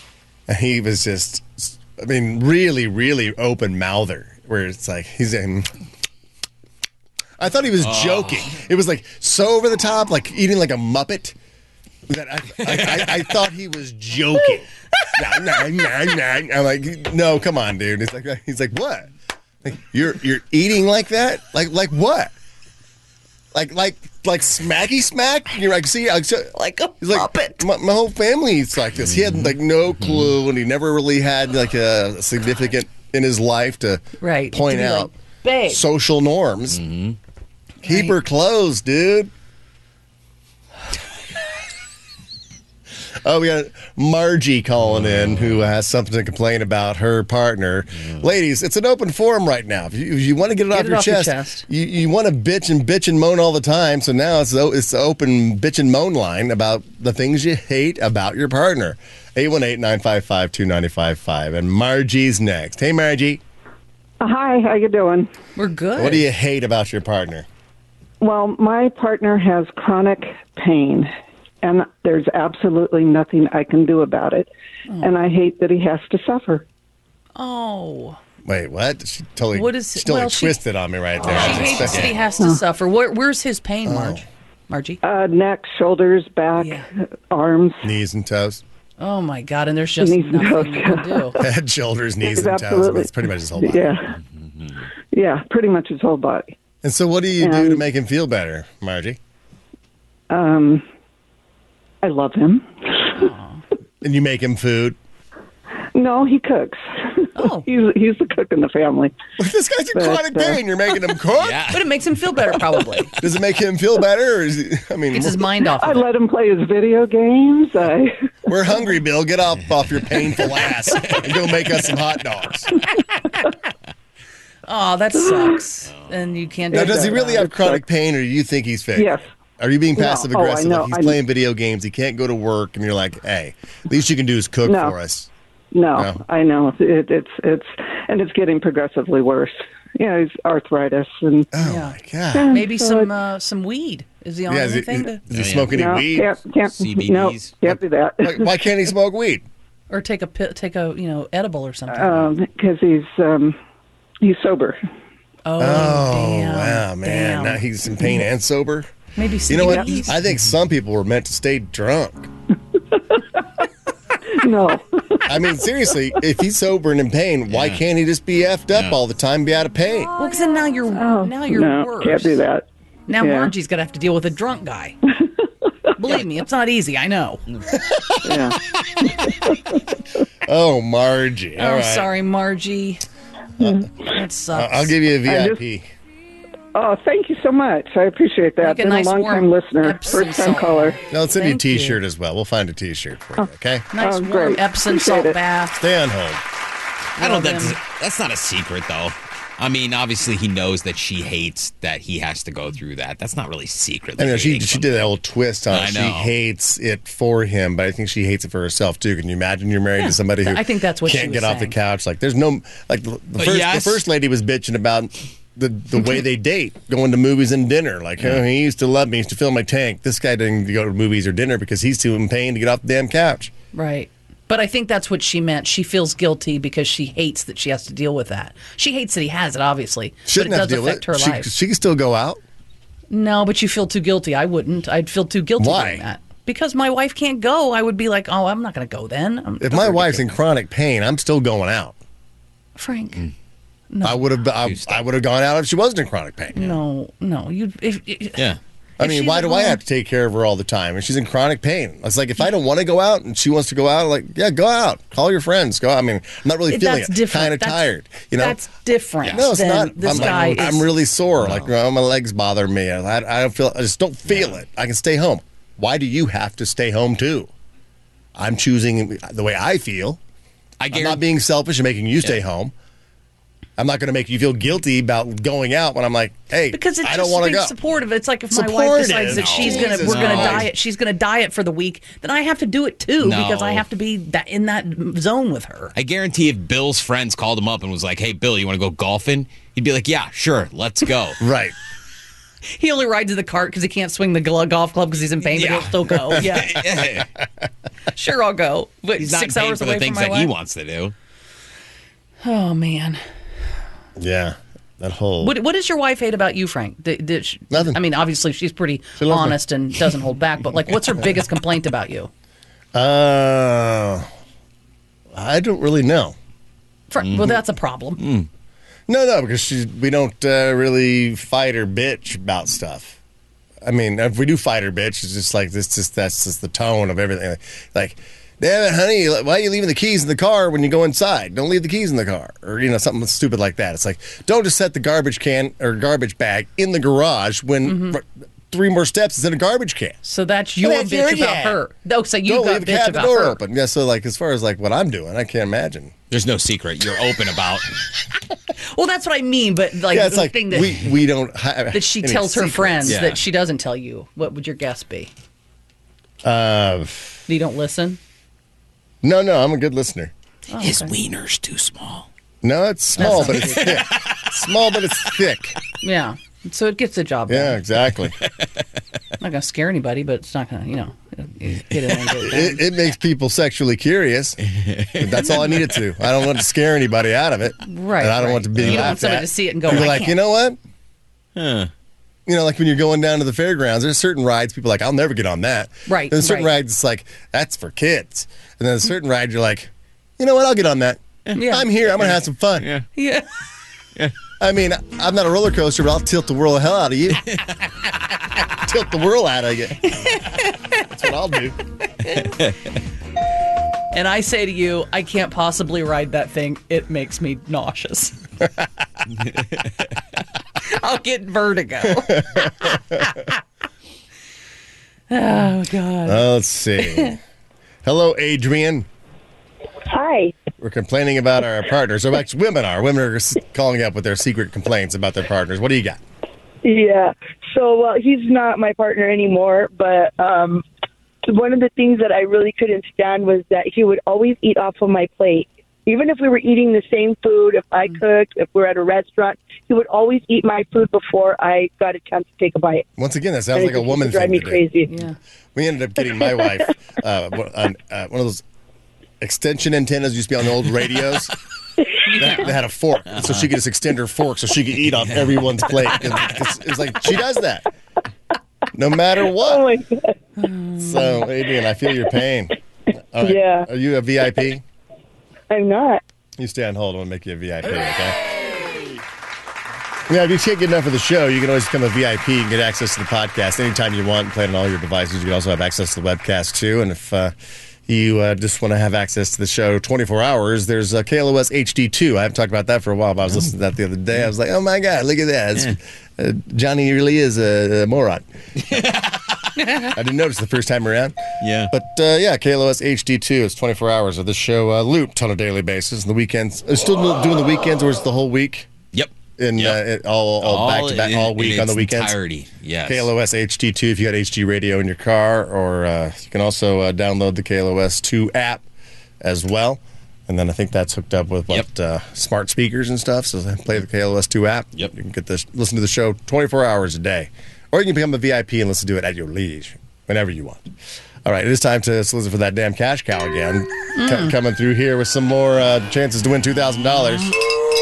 And he was just, I mean, really, really open mouther, where it's like he's in. I thought he was joking. It was like so over the top, like eating like a muppet. That I, I, I, I thought he was joking. Nah, nah, nah, nah. I'm like, no, come on, dude. He's like, he's like, what? Like, you're you're eating like that? Like like what? Like like like smacky smack? You're like, see, like, so, Like a He's like, puppet. My, my whole family's like this. He had like no clue, and he never really had like a significant in his life to Right. point To be like, out "Babe." social norms. Keep her Mm-hmm. Right. closed, dude. Oh, we got Margie calling in who has something to complain about her partner. Ladies, it's an open forum right now. If you, if you want to get it, off, Mm. it your off your chest, chest. you, you want to bitch and bitch and moan all the time. So now it's the, it's the open bitch and moan line about the things you hate about your partner. 818 955 2955. And Margie's next. Hey, Margie, Hi, how you doing? We're good. what do you hate about your partner? Well, my partner has chronic pain, and there's absolutely nothing I can do about it. Hmm. And I hate that he has to suffer. Oh, Wait, what? She totally, What is- she totally well, she- twisted on me right there. I she was hates that expecting- he has to suffer. Where, where's his Oh. pain, Marge? Margie. Uh, neck, shoulders, back, Yeah. arms. Knees and toes. Oh my God! And there's just Needs nothing no- you can do. Head, shoulders, knees, It's and toes. absolutely- That's pretty much his whole body. Mm-hmm. Yeah. Yeah, pretty much his whole body. And so, what do you do And- to make him feel better, Margie? I love him. And you make him food. No, he cooks. Oh. he's, he's the cook in the family. this guy's in But, chronic uh, pain. You're making him cook. Yeah. But it makes him feel better, probably. Does it make him feel better? Or is he, I mean, Gets his mind off. I Of it. let him play his video games. I We're hungry, Bill. Get up off your painful ass and go make us some hot dogs. Oh, that sucks. And you can't. Now, do does he that. really have chronic pain, or do you think he's fake? Yes. Are you being No. passive Oh, I aggressive? know. Like he's I'm- playing video games. He can't go to work, and you're like, "Hey, least you can do is cook No. for us." No, No. I know it, it's it's and it's getting progressively worse. You know, it's arthritis and Oh Yeah. my god! Maybe some uh, some weed is the only Yeah, is he, thing, is to, he yeah. smoking no, any weed? can't, can't, no, CBDs. can't do that Like, why can't he smoke weed? or take a pill, take a you know edible or something. because he's um, he's sober. oh, Oh damn, wow, man! damn. Now he's in pain and sober. Maybe You know what? CBDs. I think some people were meant to stay drunk. No, I mean, seriously, if he's sober and in pain, why can't he just be effed up Yeah. all the time, be out of pain? Well, 'cause then now you're now you're Oh. no, worse. can't do that. Now Yeah. Margie's gonna have to deal with a drunk guy. Believe me, it's not easy. I know. Yeah. Oh, Margie! All oh, right. sorry, Margie. Mm-hmm. that sucks. I'll give you a I VIP. just- oh, thank you so much. I appreciate that. Make a Been nice a long warm time listener, Epsom first time salt. caller. No, let's send you a Thank you. T-shirt as well. We'll find a T-shirt for you. Okay, nice Oh, warm great. Epsom Appreciate salt it. bath. stay on hold. I Love don't. That's, him. that's not a secret, though. I mean, obviously, he knows that she hates that he has to go through that. That's not really secret. I know like she hating she did that old twist on I it. She know. hates it for him, but I think she hates it for herself too. Can you imagine you're married to somebody who I think that's what she can't was get off the saying. couch? Like there's no like the, the Uh, first yes. the first lady was bitching about the the way they date, going to movies and dinner. Like oh, he used to love me, he used to fill my tank. This guy didn't go to movies or dinner because he's too in pain to get off the damn couch. Right. But I think that's what she meant. She feels guilty because she hates that she has to deal with that. She hates that he has it, obviously. Shouldn't but it have does to deal affect with it. her She- life. She, can still go out. No, but you feel too guilty. I wouldn't. I'd feel too guilty Why? doing that. Because my wife can't go, I would be like, oh, I'm not going to go then. I'm- If my wife's in chronic pain, I'm still going out. Frank, Mm. I would have I, I would have gone out if she wasn't in chronic pain. no, no. You, if, if, Yeah. I If mean, she's why at do I home- have to take care of her all the time? And she's in chronic pain. It's like if I don't want to go out and she wants to go out, like yeah, go out, call your friends, go. out. I mean, I'm not really feeling that's it. different. Kind of That's- tired, you know. That's different. no, it's than not. This I'm, guy like, is, I'm really sore. Like oh, my legs bother me. I, I don't feel. I just don't feel it. I can stay home. Why do you have to stay home too? I'm choosing the way I feel. I I'm not guarantee. being selfish and making you stay home. I'm not going to make you feel guilty about going out when I'm like, hey, because it's I don't just want to being go. supportive. It's like if my wife decides Supportive? that she's No. gonna Jesus we're gonna Christ. diet, she's gonna diet for the week, then I have to do it too No. because I have to be that in that zone with her. I guarantee if Bill's friends called him up and was like, "Hey, Bill, you want to go golfing?" He'd be like, "Yeah, sure, let's go." Right. He only rides the cart because he can't swing the gl- golf club because he's in pain, but Yeah. he'll still go. Yeah, He's sure, I'll go. But not six paying hours for away the things from my that wife. he wants to do. Oh man, Yeah. That whole. what what does your wife hate about you, Frank? Th- did she- Nothing. I mean, obviously she's pretty loves me. honest and doesn't hold back. But like, what's her biggest complaint about you? Uh, I don't really know. Fra- Mm-hmm. Well, that's a problem. Mm. No, no, because she, we don't uh, really fight or bitch about stuff. I mean, if we do fight or bitch, it's just like this. Just that's just the tone of everything. Like, damn it, honey, why are you leaving the keys in the car when you go inside? Don't leave the keys in the car, or you know something stupid like that. It's like, don't just set the garbage can or garbage bag in the garage when r- three more steps is in a garbage can. So that's your that's your bitch about dad. her. Oh, so you don't got leave the bitch cabinet about door her. open. Yeah, so like as far as like what I'm doing, I can't imagine. There's no secret. You're open about. Well, that's what I mean. But like yeah, the it's like thing that, we we don't have that she any tells her secrets. friends Yeah. that she doesn't tell you. What would your guess be? Uh, You don't listen. no, no, I'm a good listener. Oh, His wiener's too small. No, it's small, but it's thick. small, but it's thick. Yeah. So it gets the job Yeah, done. exactly. I'm not gonna scare anybody, but it's not gonna, you know, get in there and get it done. It, it makes people sexually curious. That's all I needed to. I don't want to scare anybody out of it. Right, And I don't right. want to be You don't laughed want somebody at. to see it and go, People "I like, can't." you know what? You know, like when you're going down to the fairgrounds, there's certain rides people are like, I'll never get on that. Right, Then certain right. rides it's like, that's for kids. And then a certain ride you're like, you know what, I'll get on that. Yeah. I'm here, I'm gonna have some fun. Yeah. I mean, I'm not a roller coaster, but I'll tilt the world the hell out of you. tilt the world out of you. That's what I'll do. And I say to you, I can't possibly ride that thing. It makes me nauseous. I'll get vertigo. oh God. Uh, let's see. Hello, Adrian. Hi. We're complaining about our partners. Or actually, women are. Women are s- calling up with their secret complaints about their partners. What do you got? Yeah. So, well, he's not my partner anymore, but um, one of the things that I really couldn't stand was that he would always eat off of my plate. Even if we were eating the same food, if I Mm. cooked, if we were at a restaurant, he would always eat my food before I got a chance to take a bite. Once again, that sounds like a woman drive thing. me to do. crazy. Yeah. We ended up getting my wife uh, one- an, uh, one of those extension antennas used to be on the old radios. That, that had a fork, so she could just extend her fork so she could eat off everyone's plate. It's, it's like she does that, no matter Oh what. my god! So, Adrian, I feel your pain. All right. Yeah. Are you a VIP? I'm not. You stay on hold. I'm gonna make you a VIP. Okay. Yeah, if you can't get enough of the show, you can always become a VIP and get access to the podcast anytime you want. Play it on all your devices. You can also have access to the webcast too. And if uh, you uh, just want to have access to the show 24 hours, there's uh, KLOS HD2. I haven't talked about that for a while, but I was listening to that the other day. I was like, oh my god, look at that! It's- Uh, Johnny really is a, a moron. I didn't notice the first time around. Yeah. But uh, yeah, KLOS HD2 is 24 hours of this show uh, looped on a daily basis. And the weekends, uh, still do- doing the weekends, or is it the whole week? Yep. In Yep. uh, it, all, all, back to back, in- all in week on the its weekends. Entirety. Yes. KLOS HD2 if you got HD radio in your car, or uh, you can also uh, download the KLOS 2 app as well. And then I think that's hooked up with what Yep. uh, smart speakers and stuff. So play the KLOS 2 app. Yep. You can get this, listen to the show 24 hours a day, or you can become a VIP and listen to it at your leisure whenever you want. All right, it is time to solicit for that damn cash cow again. Co- coming through here with some more uh, chances to win two thousand dollars.